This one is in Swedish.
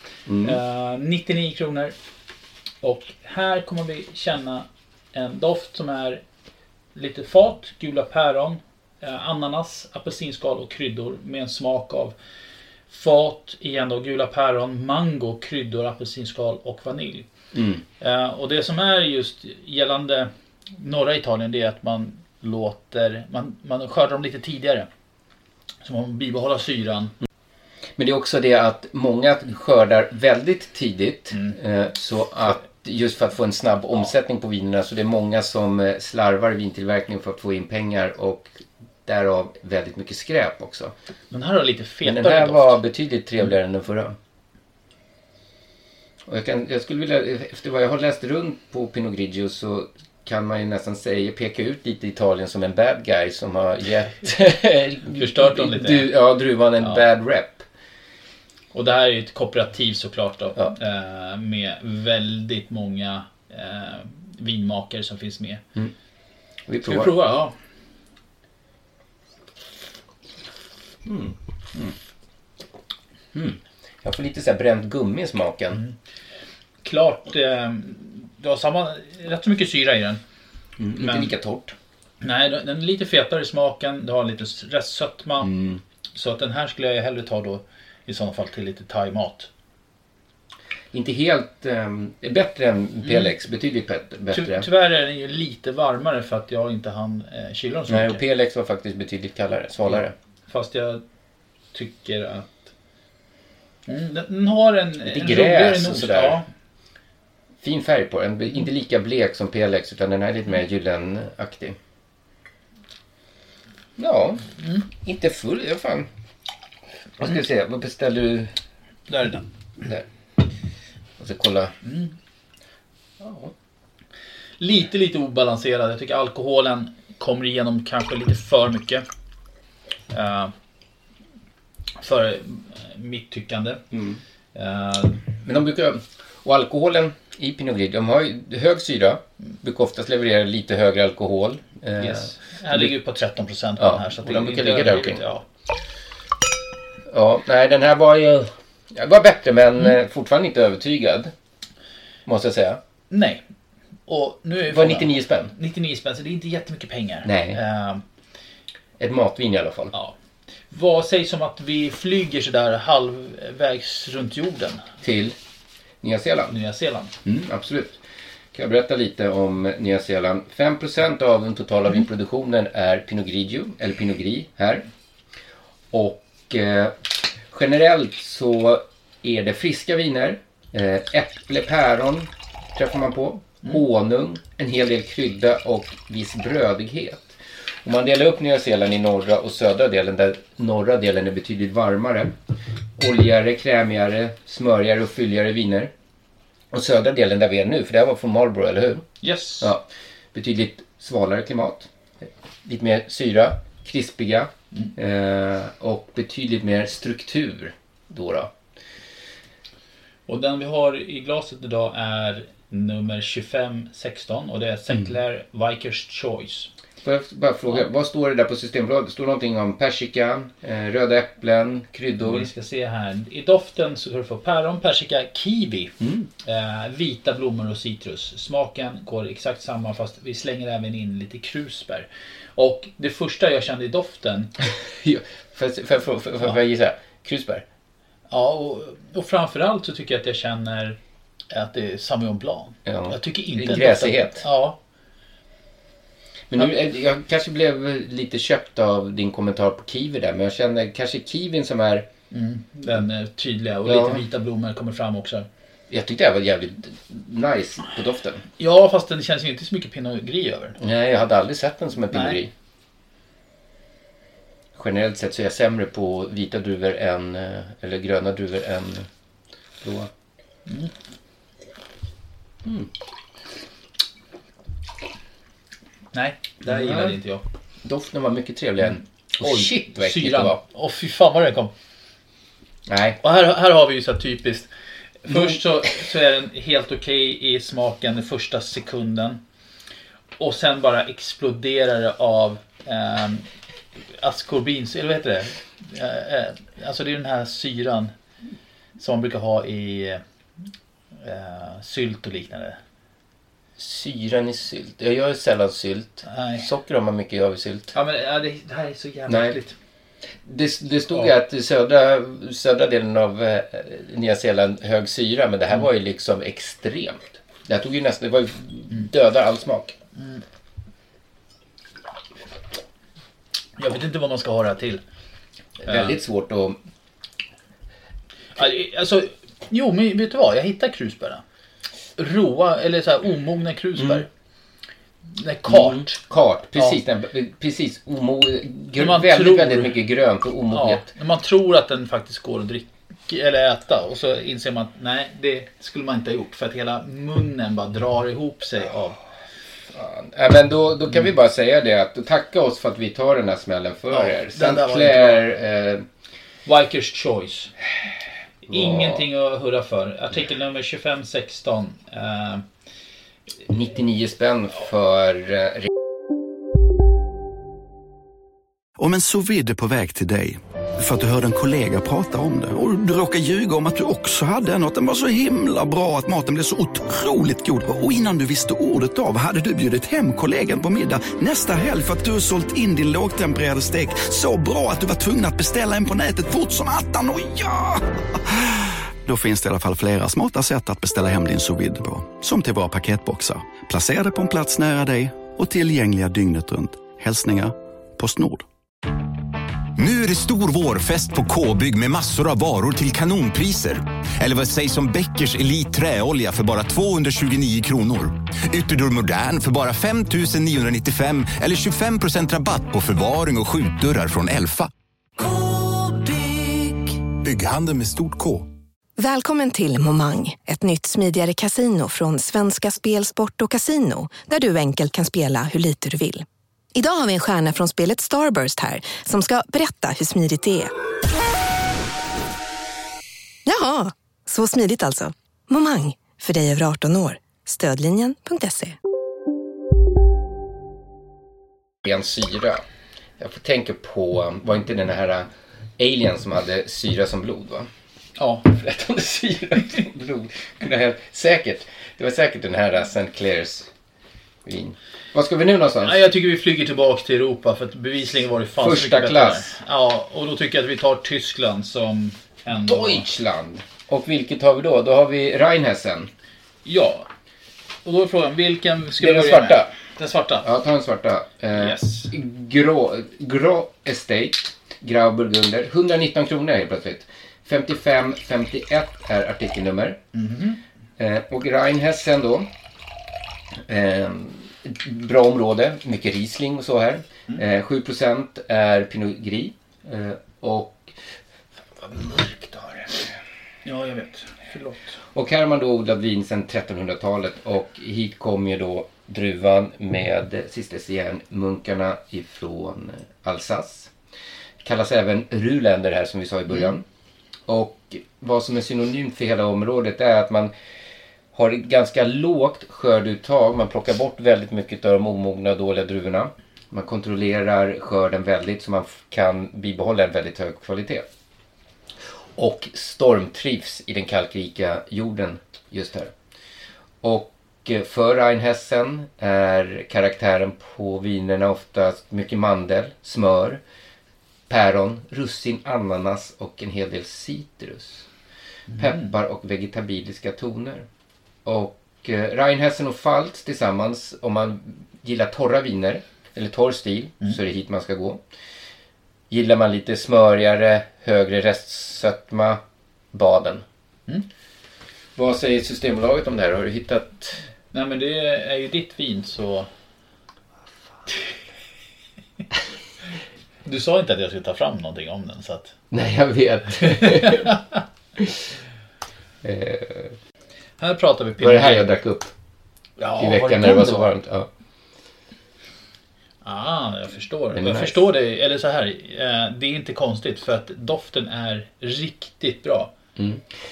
Eh, 99 kronor. Och här kommer vi känna en doft som är lite fat, gula päron, eh, ananas, apelsinskal och kryddor med en smak av fat, igen då, gula päron, mango, kryddor, apelsinskal och vanilj. Eh, och det som är just gällande norra Italien det är att man låter, man, man skördar dem lite tidigare. Så man bibehåller syran. Men det är också det att många skördar väldigt tidigt. Mm. Eh, så att just för att få en snabb omsättning på vinerna så det är många som eh, slarvar i vintillverkningen för att få in pengar och därav väldigt mycket skräp också. Den här har lite fetare Men den här doft. var betydligt trevligare än den förra. Och jag, kan, jag skulle vilja, efter vad jag har läst runt på Pinot Grigio så kan man ju nästan säga, peka ut lite Italien som en bad guy som har gett Förstört dem lite. Du, ja, druvan en Ja. bad rep. Och det här är ju ett kooperativ såklart då. Ja. Eh, med väldigt många eh, vinmakare som finns med. Mm. Vi Ska vi provar. prova? Ja. Jag får lite så här bränt gummi i smaken. Mm. Klart, eh, du har samma, rätt så mycket syra i den. Inte Men- lika torrt. Nej, den den är lite fetare i smaken. Du har lite s- restsötma. Mm. Så att den här skulle jag hellre ta då i sådana fall till lite thaimat. Inte helt... ehm, bättre än Pelex. Betydligt bet- Mm. Ty bättre. tyvärr är den ju lite varmare för att jag inte hann eh, kyla den så Nej, och mycket. Pelex var faktiskt betydligt kallare. Svalare. Fast jag tycker att... Mm, den- den har en... Lite en gräs roligare och nos, sådär. Ja, Fin färg på den. Inte Mm. lika blek som Pelex utan den här är lite mer gyllenaktig. Ja, Mm. inte full. Ja, fan. Vad ska vi se? Vad beställde du där är den. där? Jag ska kolla. Lite, lite obalanserad. Jag tycker alkoholen kommer igenom kanske lite för mycket. Eh, för eh, mitt tyckande. Mm. Eh, Men de brukar... Och alkoholen i Pinot Grigio, de har ju hög syra. Brukar oftast leverera lite högre alkohol. Eh, Yes. Här ligger vi på 13 procent på Ja, den här. Så att och det de är brukar inte ligga där överdrivet, omkring. ja. Ja, nej den här var ju... Den var bättre men eh, fortfarande inte övertygad. Måste jag säga. Nej. Och nu är Det var frågan- 99 spänn. 99 spänn, så det är inte jättemycket pengar. Nej. Eh, Ett matvin i alla fall. ja. Vad sägs om att vi flyger sådär halvvägs runt jorden, Till Nya Zeeland. Nya Zeeland? Mm, absolut. Kan jag berätta lite om Nya Zeeland. 5% av den totala vinproduktionen är Pinot Grigio, eller Pinot Gris här. Och eh, generellt så är det friska viner. Eh, äpple, päron träffar man på. Honung, en hel del krydda och viss brödighet. Om man delar upp Nya Zeeland i norra och södra delen där norra delen är betydligt varmare. Oljigare, krämigare, smörigare och fylligare viner. Och södra delen där vi är nu, för det här var från Marlborough, eller hur? Yes. Ja. Betydligt svalare klimat. Lite mer syra, krispiga eh, och betydligt mer struktur. Då då. Och den vi har i glaset idag är nummer 2516 och det är Sinclair Mm. Vikers Choice. Får jag bara fråga, vad står det där på Systembolaget? Står det någonting om persika, eh, röda äpplen, kryddor? Vi ska se här. I doften så ska du få päron, persika, kiwi, Mm. eh, vita blommor och citrus. Smaken går exakt samma fast vi slänger även in lite krusbär. Och det första jag kände i doften, Ja, Får jag- får jag- får jag- får jag- får jag gissa? Krusbär? ja och, och framförallt så tycker jag att jag känner att det är Sauvignon Blanc. Ja. Jag tycker En inte att gräsighet. doften- Ja, Men nu, eh, jag kanske blev lite köpt av din kommentar på kiwi där, men jag känner kanske kiwin som är... den är tydliga och Ja. lite vita blommor kommer fram också. Jag tyckte det här var jävligt nice på doften. Ja, fast den känns ju inte så mycket Pinot Gris över. Nej, jag hade aldrig sett den som en Nej. pinot gris. Generellt sett så är jag sämre på vita druvor än, eh, eller gröna druvor än blåa. Mm. Nej, det här gillade inte jag. Doften var mycket trevligare än... Oj, shit vad äckligt det Mm. Syran. var. Åh fy fan vad den kom. Nej, Och här, här har vi ju så här typiskt. Först så, så är den helt okej i smaken den första sekunden. Och sen bara exploderar det av eh, askorbins, eller vad heter det? Eh, eh, alltså det är den här syran som man brukar ha i eh, sylt och liknande. syran i sylt. Jag gör sällan sylt. Nej. Socker har man mycket av i sylt. Ja men ja, det, det här är så jävla Nej. äckligt. Det, det stod Ja. ju att i södra, södra delen av eh, Nya Zeeland hög syra, men det Mm. här var ju liksom extremt. Det här tog ju nästan, det var ju Mm. döda all smak. Jag vet inte vad man ska ha det här till. Väldigt svårt att... Ja, Alltså, jo men vet du vad? Jag hittar krusbären. Råa eller så här omogna krusbär. Nej, kart. Mm. Kart, precis. Den, precis omo, Men gr- man väldigt, tror- väldigt mycket grönt och Ja, omoget. när man tror att den faktiskt går att dricka eller äta och så inser man att nej, det skulle man inte ha gjort för att hela munnen bara drar ihop sig av. Ja, men då, då kan vi bara säga det att tacka oss för att vi tar den här smällen för Ja, er. den där var Sinclair, eh, Vikers Choice. Ingenting att hurra för. Artikel nummer 2516. Eh, 99 spänn för eh, Om en sous vide är på väg till dig för att du hörde en kollega prata om det och du råkar ljuga om att du också hade en och att den var så himla bra att maten blev så otroligt god och innan du visste ordet av hade du bjudit hem kollegan på middag nästa helg för att du sålt in din lågtempererade stek så bra att du var tvungen att beställa en på nätet fort som attan. Och ja! Då finns det i alla fall flera smarta sätt att beställa hem din sous vide på. Som till våra paketboxar. Placerade på en plats nära dig och tillgängliga dygnet runt. Hälsningar Postnord. Nu är det stor vårfest på K-bygg med massor av varor till kanonpriser. Eller vad sägs om Bäckers Elite Träolja för bara 229 kronor? Ytterdörr Modern för bara 5 995 eller 25 rabatt på förvaring och skjutdörrar från Elfa. K-bygg. Bygghandeln med stort K. Välkommen till Momang, ett nytt smidigare kasino från Svenska Spel, Sport och Casino där du enkelt kan spela hur lite du vill. Idag har vi en stjärna från spelet Starburst här som ska berätta hur smidigt det är. Jaha, så smidigt alltså. Momang, för dig över 18 år. Stödlinjen.se. ren syra. Jag får tänka på, var inte den här eh, alien som hade syra som blod va? ja, Flätande syra som blod. Kunde ha, säkert. Det var säkert den här St. Clairs vin. Vad ska vi nu någonstans? Nej, jag tycker vi flyger tillbaka till Europa för att bevisligen var det fan så Första mycket bättre klass. där. Ja, och då tycker jag att vi tar Tyskland som ändå... Deutschland. Och vilket har vi då? Då har vi Rheinhessen. Ja. Och då är frågan, vilken ska Det vi är den börja svarta. med? Den svarta? Ja, ta den svarta. Eh, Yes. Grå, grå Estate, Grau Burgunder. 119 kronor helt plötsligt. 5551 är artikelnummer. Eh, och Rheinhessen då. Eh, bra område, mycket Riesling och så här. Eh, 7% är Pinot Gris. Eh, och Ja, jag vet. Förlåt. Och här har man då odlat vin sedan 1300-talet och hit kom ju då druvan med cistercienmunkarna ifrån Alsace. Kallas även Ruländer här som vi sa i början. Och vad som är synonymt för hela området är att man har ett ganska lågt skörduttag. Man plockar bort väldigt mycket av de omogna och dåliga druvorna. Man kontrollerar skörden väldigt så man f- kan bibehålla en väldigt hög kvalitet. Och stormtrivs i den kalkrika jorden just här. Och eh, för Rheinhessen är karaktären på vinerna oftast mycket mandel, smör, päron, russin, ananas och en hel del citrus. Peppar och vegetabiliska toner. Och eh, Rheinhessen och Pfalz tillsammans, om man gillar torra viner, eller torr stil, så är det hit man ska gå. Gillar man lite smörigare, högre restsötma, Baden. Vad säger Systembolaget om det här? Har du hittat... Nej men det är ju ditt vin så... Du sa inte att jag skulle ta fram någonting om den så att... Nej, jag vet. Här pratar vi Det var det här jag drack upp Ja, i var veckan det när det var den så varmt. Ja. Ah, jag förstår. Den är Jag nice. förstår dig. Eller så här, eh, det är inte konstigt för att doften är riktigt bra.